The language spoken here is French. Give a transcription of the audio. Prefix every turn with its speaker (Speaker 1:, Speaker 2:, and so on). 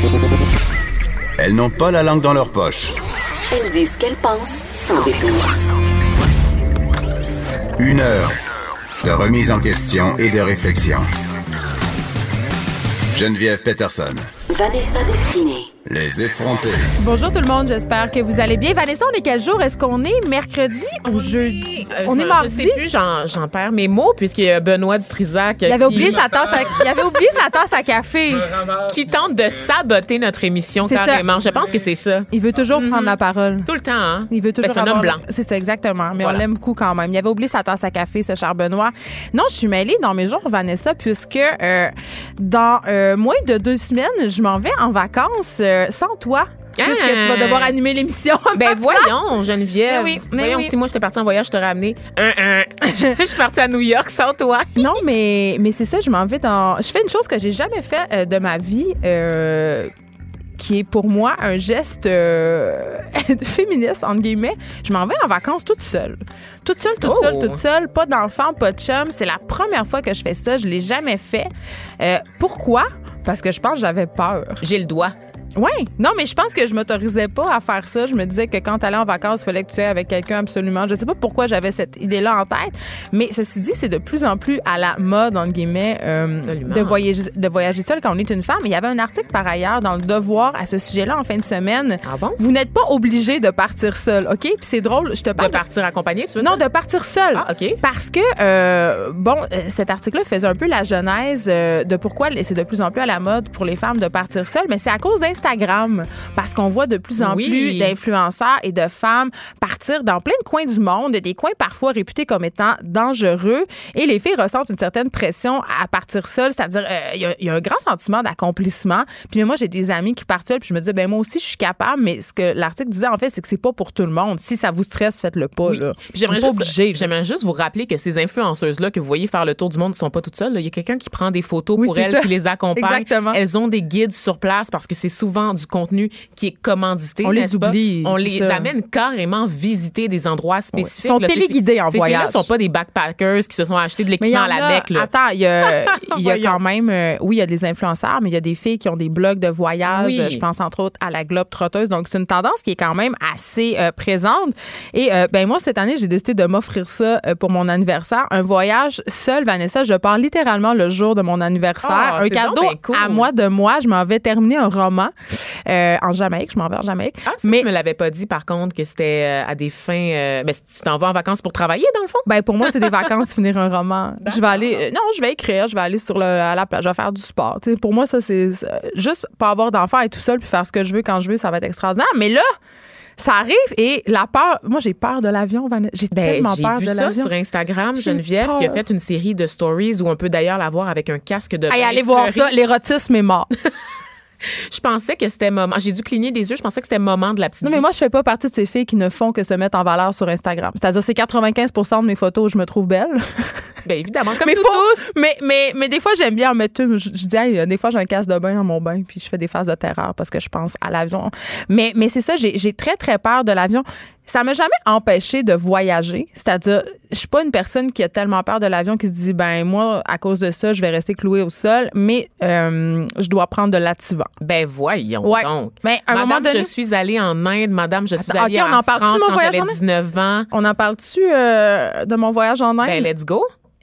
Speaker 1: Elles n'ont pas la langue dans leur poche.
Speaker 2: Elles disent ce qu'elles pensent sans détour.
Speaker 1: Une heure de remise en question et de réflexion. Geneviève Peterson.
Speaker 2: Vanessa Destinée.
Speaker 1: Les effrontés.
Speaker 3: Bonjour tout le monde, j'espère que vous allez bien. Vanessa, on est quel jour? Est-ce qu'on est mercredi ou jeudi?
Speaker 4: Euh,
Speaker 3: on est
Speaker 4: je-
Speaker 3: mardi?
Speaker 4: Je sais plus, j'en, j'en perds mes mots, puisqu'il y a Benoît Dutrisac
Speaker 3: Il avait
Speaker 4: qui,
Speaker 3: oublié sa tasse à, il avait oublié sa tasse à café.
Speaker 4: qui tente de saboter notre émission
Speaker 3: C'est ça.
Speaker 4: carrément. Je pense que c'est ça.
Speaker 3: Il veut toujours prendre la parole.
Speaker 4: Tout le temps, hein?
Speaker 3: Il veut toujours
Speaker 4: Ben, c'est un homme blanc.
Speaker 3: C'est ça, exactement. Mais
Speaker 4: Voilà.
Speaker 3: on l'aime beaucoup quand même. Il avait oublié sa tasse à café, ce cher Benoît. Non, je suis mêlée dans mes jours, Vanessa, puisque euh, dans euh, moins de deux semaines, je m'en vais en vacances euh, sans toi. Puisque
Speaker 4: Ah.
Speaker 3: tu vas devoir animer l'émission. à
Speaker 4: Ben
Speaker 3: ma
Speaker 4: voyons, Geneviève.
Speaker 3: Ben oui, ben
Speaker 4: voyons,
Speaker 3: oui.
Speaker 4: si moi j'étais partie en voyage, je t'aurais amené un, un. Je suis partie à New York sans toi.
Speaker 3: Non, mais, mais c'est ça, je m'en vais dans. Je fais une chose que j'ai jamais fait euh, de ma vie. euh, qui est pour moi un geste euh, féministe, entre guillemets. Je m'en vais en vacances toute seule. Toute seule, toute
Speaker 4: Oh.
Speaker 3: seule, toute seule. Pas d'enfant, pas de chum. C'est la première fois que je fais ça. Je l'ai jamais fait. Euh, pourquoi? Parce que je pense que j'avais peur.
Speaker 4: J'ai le doigt.
Speaker 3: Oui. Non, mais je pense que je m'autorisais pas à faire ça. Je me disais que quand tu allais en vacances, il fallait que tu ailles avec quelqu'un absolument. Je sais pas pourquoi j'avais cette idée-là en tête, mais ceci dit, c'est de plus en plus à la mode, entre guillemets, euh, de, voyager, de voyager seul quand on est une femme. Il y avait un article par ailleurs dans le Devoir à ce sujet-là en fin de semaine.
Speaker 4: Ah bon?
Speaker 3: Vous n'êtes pas obligé de partir seul, OK? Puis c'est drôle, je te
Speaker 4: De
Speaker 3: parle.
Speaker 4: partir accompagné, tu veux
Speaker 3: Non,
Speaker 4: dire?
Speaker 3: de partir seul.
Speaker 4: Ah, OK.
Speaker 3: Parce que, euh, bon, euh, cet article-là faisait un peu la genèse de pourquoi c'est de plus en plus à la mode pour les femmes de partir seules, mais c'est à cause d'Instagram. Parce qu'on voit de plus en
Speaker 4: Oui.
Speaker 3: plus d'influenceurs et de femmes partir dans plein de coins du monde, des coins parfois réputés comme étant dangereux. Et les filles ressentent une certaine pression à partir seules, c'est-à-dire, euh, il y a- il y, a un grand sentiment d'accomplissement. Puis moi, j'ai des amis qui partent seuls, puis je me dis, ben moi aussi, je suis capable, mais ce que l'article disait, en fait, c'est que c'est pas pour tout le monde. Si ça vous stresse, faites-le pas.
Speaker 4: Oui. J'aimerais juste, j'aimerais vous rappeler que ces influenceuses-là que vous voyez faire le tour du monde ne sont pas toutes seules. là. Il y a quelqu'un qui prend des photos
Speaker 3: Oui,
Speaker 4: pour elles, qui les accompagne.
Speaker 3: Exactement.
Speaker 4: Elles ont des guides sur place parce que c'est souvent du contenu qui est commandité.
Speaker 3: On les
Speaker 4: pas?
Speaker 3: oublie,
Speaker 4: On les
Speaker 3: ça.
Speaker 4: amène carrément visiter des endroits spécifiques.
Speaker 3: Ils sont
Speaker 4: là.
Speaker 3: Téléguidés en voyage.
Speaker 4: Ces filles-là ne sont pas des backpackers qui se sont achetés de l'équipement
Speaker 3: en
Speaker 4: à la bec. Là.
Speaker 3: Attends, il y a, y quand même, euh, oui, il y a des influenceurs, mais il y a des filles qui ont des blogs de voyage.
Speaker 4: Oui.
Speaker 3: Je pense entre autres à la Globe Trotteuse. Donc, c'est une tendance qui est quand même assez euh, présente. Et euh, ben moi, cette année, j'ai décidé de m'offrir ça euh, pour mon anniversaire. Un voyage seul, Vanessa. Je pars littéralement le jour de mon anniversaire.
Speaker 4: Ah,
Speaker 3: un cadeau
Speaker 4: donc bien cool.
Speaker 3: à moi de moi. Je m'en vais terminer un roman euh, en Jamaïque. Je m'en vais en Jamaïque.
Speaker 4: Ah, ça,
Speaker 3: mais
Speaker 4: tu me l'avais pas dit, par contre, que c'était euh, à des fins. euh, mais tu t'en vas en vacances pour travailler, dans le fond?
Speaker 3: Ben pour moi, c'est des vacances finir un roman. Je vais aller euh, non, je vais écrire, je vais aller sur le à la plage, je vais faire du sport. Tu sais, pour moi, ça c'est juste pas avoir d'enfant et tout seul puis faire ce que je veux quand je veux, ça va être extraordinaire. Mais là, ça arrive et la peur, moi j'ai peur de l'avion, Vanessa. J'ai
Speaker 4: Ben,
Speaker 3: tellement
Speaker 4: j'ai
Speaker 3: peur
Speaker 4: vu
Speaker 3: de
Speaker 4: ça
Speaker 3: l'avion.
Speaker 4: sur Instagram, Geneviève,
Speaker 3: peur.
Speaker 4: qui a fait une série de stories où on peut d'ailleurs la voir avec un casque de
Speaker 3: Hey, allez voir ça, l'érotisme est mort.
Speaker 4: Je pensais que c'était moment. J'ai dû cligner des yeux. Je pensais que c'était moment de la petite
Speaker 3: Non, mais moi, je fais pas partie de ces filles qui ne font que se mettre en valeur sur Instagram. C'est-à-dire, c'est 95% de mes photos où je me trouve belle.
Speaker 4: Ben, évidemment, comme
Speaker 3: mais,
Speaker 4: nous
Speaker 3: faut-
Speaker 4: tous.
Speaker 3: mais, mais, mais des fois, j'aime bien en mettre une. Je, je dis, hey, des fois, j'ai un casse de bain dans mon bain, puis je fais des phases de terreur parce que je pense à l'avion. Mais, mais c'est ça, j'ai très, très peur de l'avion. Ça m'a jamais empêché de voyager. C'est-à-dire, je suis pas une personne qui a tellement peur de l'avion qui se dit, ben moi, à cause de ça, je vais rester clouée au sol, mais euh, je dois prendre de l'activant.
Speaker 4: Ben, voyons
Speaker 3: Ouais.
Speaker 4: donc.
Speaker 3: Mais à un
Speaker 4: Madame,
Speaker 3: moment donné.
Speaker 4: je suis allée en Inde. Madame, je suis
Speaker 3: Attends,
Speaker 4: allée
Speaker 3: ok, on
Speaker 4: en
Speaker 3: en
Speaker 4: France quand j'avais
Speaker 3: en Inde?
Speaker 4: 19 ans.
Speaker 3: On en parle-tu euh, de mon voyage en Inde?
Speaker 4: Ben, let's go.